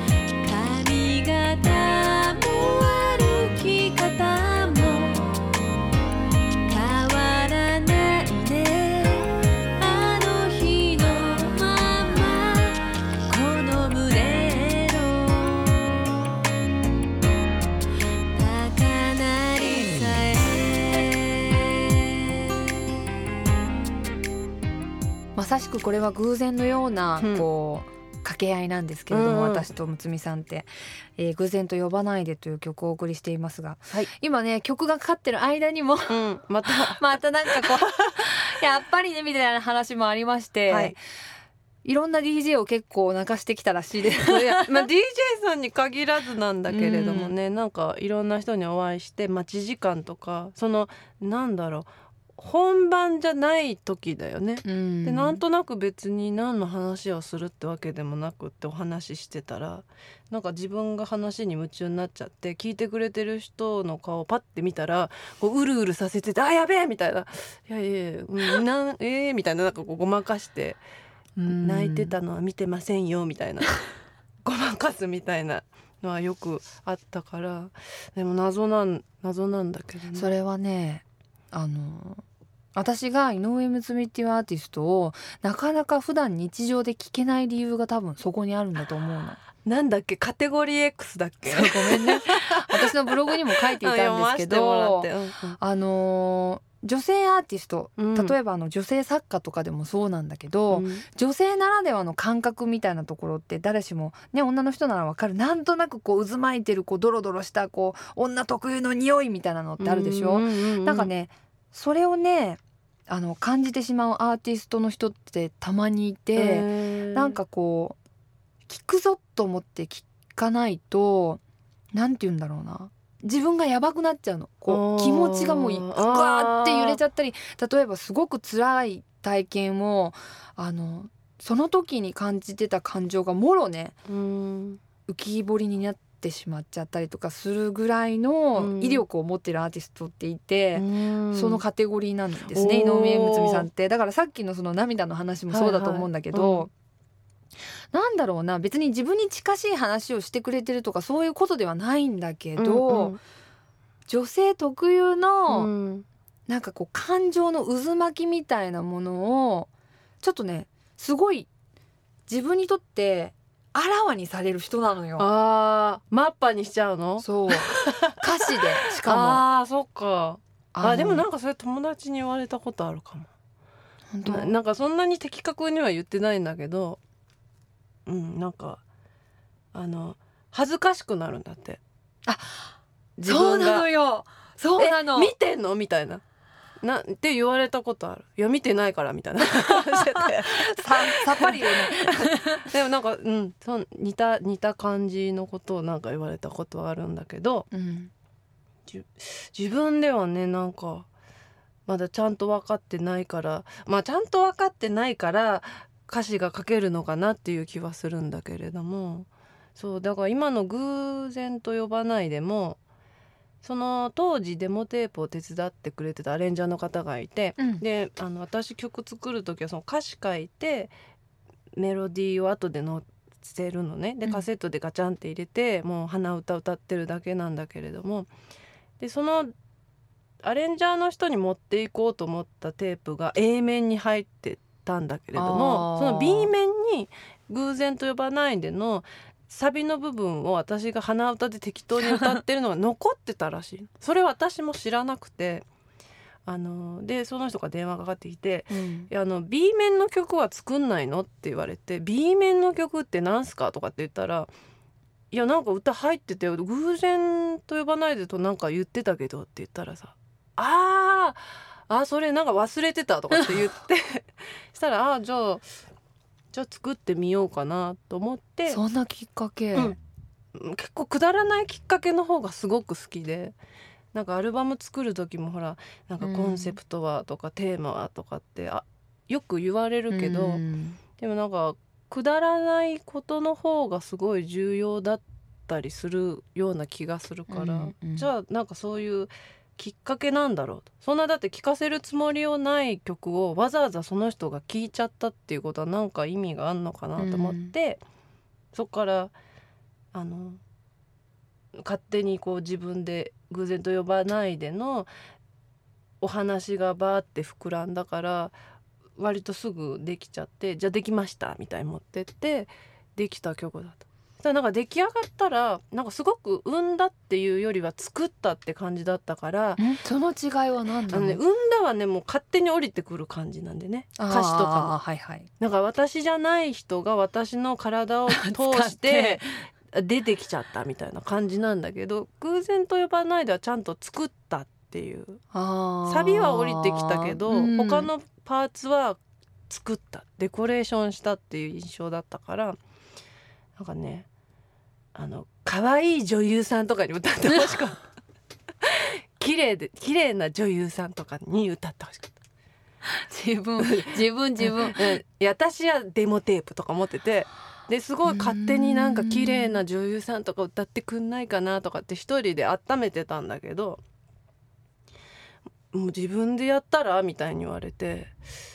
くこれは偶然のようなうん。こう、掛け合いなんですけれども、うんうん。私とむつみさんって、えー偶然と呼ばないでという曲をお送りしていますが、はい。今ね曲がかかってる間にもうんまた。またなんかこう やっぱりねみたいな話もありまして、はい。い、ろんな DJ を結構泣かしてきたらしいです。まあ、DJ さんに限らずなんだけれどもね、なんかいろんな人にお会いして待ち時間とかそのなんだろう本番じゃない時だよね。うん。でなんとなく別に何の話をするってわけでもなくってお話ししてたらなんか自分が話に夢中になっちゃって聞いてくれてる人の顔をパッて見たらこううるうるさせてて「あやべえ!」みたいな「いやいやなん えー」みたいななんかこうごまかしてうん。泣いてたのは見てませんよみたいな。ごまかすみたいな。のはよくあったから。でも謎なん謎なんだけどね。それはねあの私が井上睦美っていうアーティストをなかなか普段日常で聴けない理由が多分そこにあるんだと思うの。なんだっけ？カテゴリー X だっけ？ごめんね。私のブログにも書いていたんですけどうんうん。あのー女性アーティストうん。例えばあの女性作家とかでもそうなんだけど、うん。女性ならではの感覚みたいなところって誰しもね女の人ならわかる。なんとなくこう渦巻いてるこうドロドロしたこう女特有の匂いみたいなのってあるでしょ、うんうんうん。なんかねそれをねあの感じてしまうアーティストの人ってたまにいて、なんかこう聞くぞと思って聞かないとなんて言うんだろうな。自分がやばくなっちゃうの。こう気持ちがもうぐわーって揺れちゃったり例えばすごく辛い体験をあのその時に感じてた感情がもろねうん。浮き彫りになってしまっちゃったりとかするぐらいのうん。威力を持ってるアーティストっていて。うん。そのカテゴリーなんですね井上睦美さんって。だからさっきのその涙の話もそうだと思うんだけど、はいはいなんだろうな別に自分に近しい話をしてくれてるとかそういうことではないんだけど、うん女性特有うの、ん。なんかこう感情の渦巻きみたいなものをちょっとねすごい自分にとってあらわにされる人なのよ。あーマッパにしちゃうの？そう。歌詞で しかも。ああーそっか。あのでもなんかそれ友達に言われたことあるかも。本当？ななんかそんなに的確には言ってないんだけどうんなんかあの恥ずかしくなるんだって。あ自そうなのよ。そうなの。え見てんの？みたいななって言われたことある？いや見てないからみたいな。ささっぱり言うね。でもなんかうんそん似た似た感じのことをなんか言われたことはあるんだけどうん。自分ではねなんかまだちゃんと分かってないからまあちゃんと分かってないから歌詞が書けるのかなっていう気はするんだけれどもそうだから今の「偶然と呼ばない」でもその当時デモテープを手伝ってくれてたアレンジャーの方がいてうん。であの私曲作る時はその歌詞書いてメロディーを後で載せるのね。でうん。カセットでガチャンって入れて、もう鼻歌歌ってるだけなんだけれども。でそのアレンジャーの人に持っていこうと思ったテープが A 面に入ってたんだけれどもその B 面に「偶然と呼ばないで」のサビの部分を私が鼻歌で適当に歌ってるのが残ってたらしい それ私も知らなくてあのでその人が電話かかってきてうん。あの B 面の曲は作んないのって言われて B 面の曲って何すかとかって言ったらいやなんか歌入ってて偶然と呼ばないでとなんか言ってたけどって言ったらさあーあそれなんか忘れてたとかって言って したらあじゃあじゃあ作ってみようかなと思って。そんなきっかけ、うん。結構くだらないきっかけの方がすごく好きで。なんかアルバム作る時もほらなんかコンセプトはとかテーマはとかってあよく言われるけど、うん。でもなんかくだらないことの方がすごい重要だったりするような気がするから、うんうん。じゃあなんかそういうきっかけなんだろうと。そんなだって聴かせるつもりをない曲をわざわざその人が聴いちゃったっていうことはなんか意味があんのかなと思って、そこからあの勝手にこう自分で偶然と呼ばないでのお話がバーって膨らんだから割とすぐできちゃってじゃあできましたみたいに持ってってできた曲だとだなんか出来上がったらなんかすごく生んだっていうよりは作ったって感じだったからその違いは何なの？あの、ね、生んだはねもう勝手に降りてくる感じなんでね。歌詞とかも。はいはい。なんか私じゃない人が私の体を 通して出てきちゃったみたいな感じなんだけど偶然と呼ばないではちゃんと作ったっていう。ササビは降りてきたけど、うん。他のパーツは作った。デコレーションしたっていう印象だったからなんかねあの可愛い女優さんとかに歌ってほしかった。綺麗で綺麗な女優さんとかに歌ってほしかった。自分自分自分。私はデモテープとか持っててですごい勝手になんか綺麗な女優さんとか歌ってくんないかなとかって一人で温めてたんだけどもう自分でやったらみたいに言われて